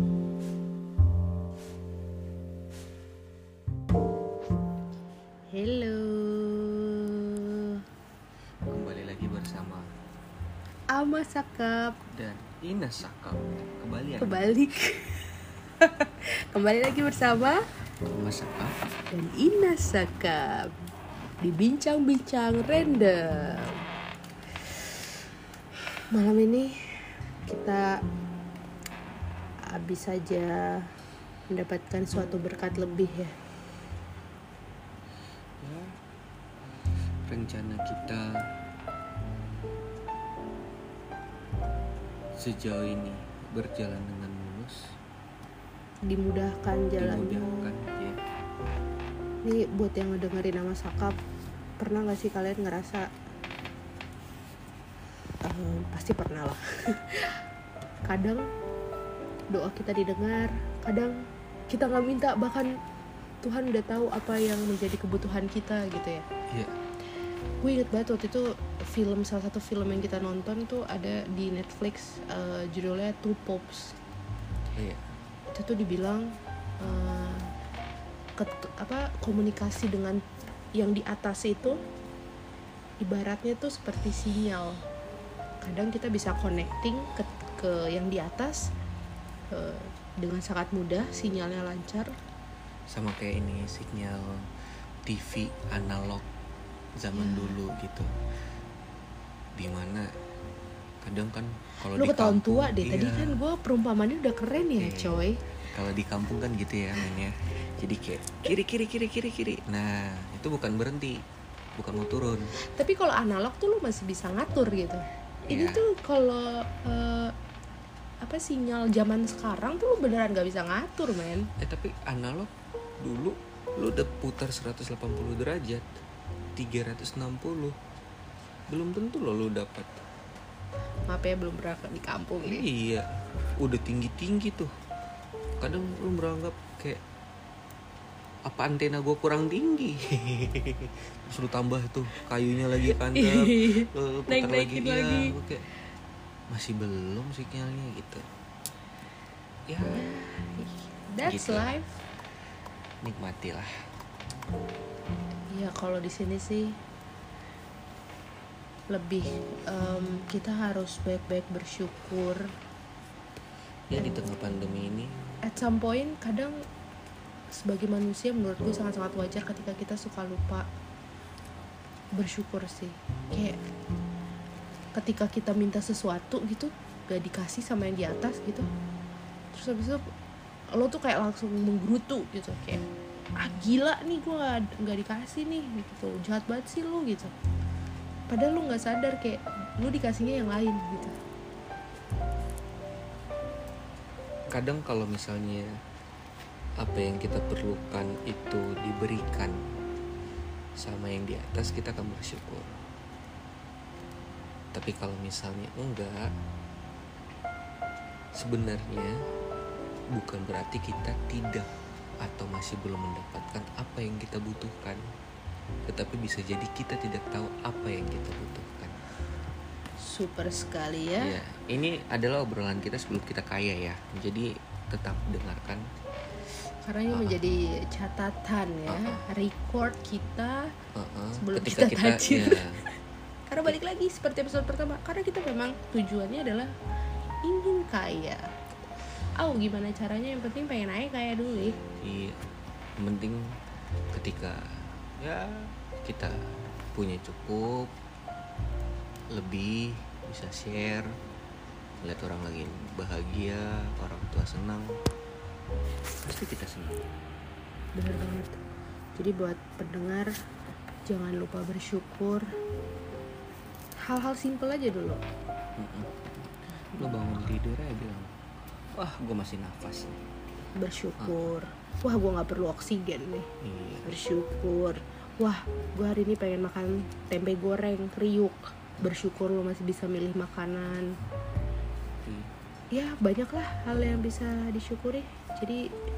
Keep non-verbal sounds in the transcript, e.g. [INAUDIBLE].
Kembali lagi bersama Ama Sakap dan Ina Saka Kembali ya kebalik. [LAUGHS] Kembali lagi bersama Ama Saka dan Ina Sakap di bincang-bincang random. Malam ini kita habis saja mendapatkan suatu berkat lebih ya. ya, Rencana kita Sejauh ini berjalan dengan mulus Dimudahkan jalannya. Dimudahkan ya Ini buat yang ngedengerin nama Sakap Pernah gak sih kalian ngerasa Eh, Pasti pernah lah. [LAUGHS] Kadang doa kita didengar Kadang kita nggak minta Bahkan Tuhan udah tahu apa yang menjadi kebutuhan kita gitu ya. Iya. Gue inget banget waktu itu film salah satu film yang kita nonton tuh ada di Netflix eh, judulnya Two Popes. Iya. Itu tuh dibilang eh, ket- apa komunikasi dengan yang di atas itu ibaratnya tuh seperti sinyal kadang kita bisa connecting ke ke yang di atas eh, dengan sangat mudah sinyalnya lancar. Sama kayak ini sinyal TV analog zaman Ya. dulu gitu. Di mana kadang kan kalau lu ketahuan tua deh tadi iya. kan gue perumpamannya udah keren ya coy. Kalau di kampung kan gitu ya mainnya. Jadi kayak kiri kiri kiri kiri kiri. Nah itu bukan berhenti bukan mau turun. Tapi kalau analog tuh lu masih bisa ngatur gitu ini Iya. tuh kalau eh, apa sinyal zaman sekarang tuh lu beneran gak bisa ngatur men. Eh tapi analog dulu lu udah putar 180 derajat 360 belum tentu lo lu dapat maaf ya belum pernah di kampung ya. Iya udah tinggi tinggi tuh. Kadang lu beranggap kayak apa antena gua kurang tinggi? [LAUGHS] Terus lu tambah tuh kayunya lagi [LAUGHS] kandap lu putar Naik-naikin iya, lagi. kayak masih belum sinyalnya gitu. Ya that's Gitu. life. Nikmatilah. Ya kalau di sini sih lebih em, kita harus baik-baik bersyukur. Ya di tengah pandemi ini. At some point kadang sebagai manusia menurut gue sangat-sangat wajar ketika kita suka lupa bersyukur sih. Kayak ketika kita minta sesuatu gitu gak dikasih sama yang di atas gitu terus habis itu lo tuh kayak langsung menggerutu gitu kayak ah gila nih gue gak, nggak dikasih nih gitu. Jahat banget sih lo gitu. Padahal lo nggak sadar kayak lo dikasihnya yang lain gitu. Kadang kalau misalnya apa yang kita perlukan itu diberikan sama yang di atas kita akan bersyukur tapi kalau misalnya enggak sebenarnya bukan berarti kita tidak atau masih belum mendapatkan apa yang kita butuhkan tetapi bisa jadi kita tidak tahu apa yang kita butuhkan super sekali ya Ya, ini adalah obrolan kita sebelum kita kaya ya. Jadi tetap dengarkan. Karena ini Ah. menjadi catatan ya Ah, record kita Uh-uh. Sebelum Ketika kita tajir. ya, [LAUGHS] karena balik lagi seperti episode pertama karena kita memang tujuannya adalah ingin kaya oh gimana caranya yang penting pengen aja kaya dulu ya iya. Yang penting ketika ya kita punya cukup lebih bisa share lihat orang lagi bahagia orang tua senang pasti kita senang. Bener banget. Jadi buat pendengar jangan lupa bersyukur. Hal-hal simple aja dulu. Mm-mm. lo bangun tidur aja bilang wah gue masih nafas nih. Bersyukur. Wah gue nggak perlu oksigen nih. Iya. Bersyukur. Wah gue hari ini pengen makan tempe goreng kriuk bersyukur lo masih bisa milih makanan. Iya. Ya banyak lah hal yang bisa disyukuri. Jadi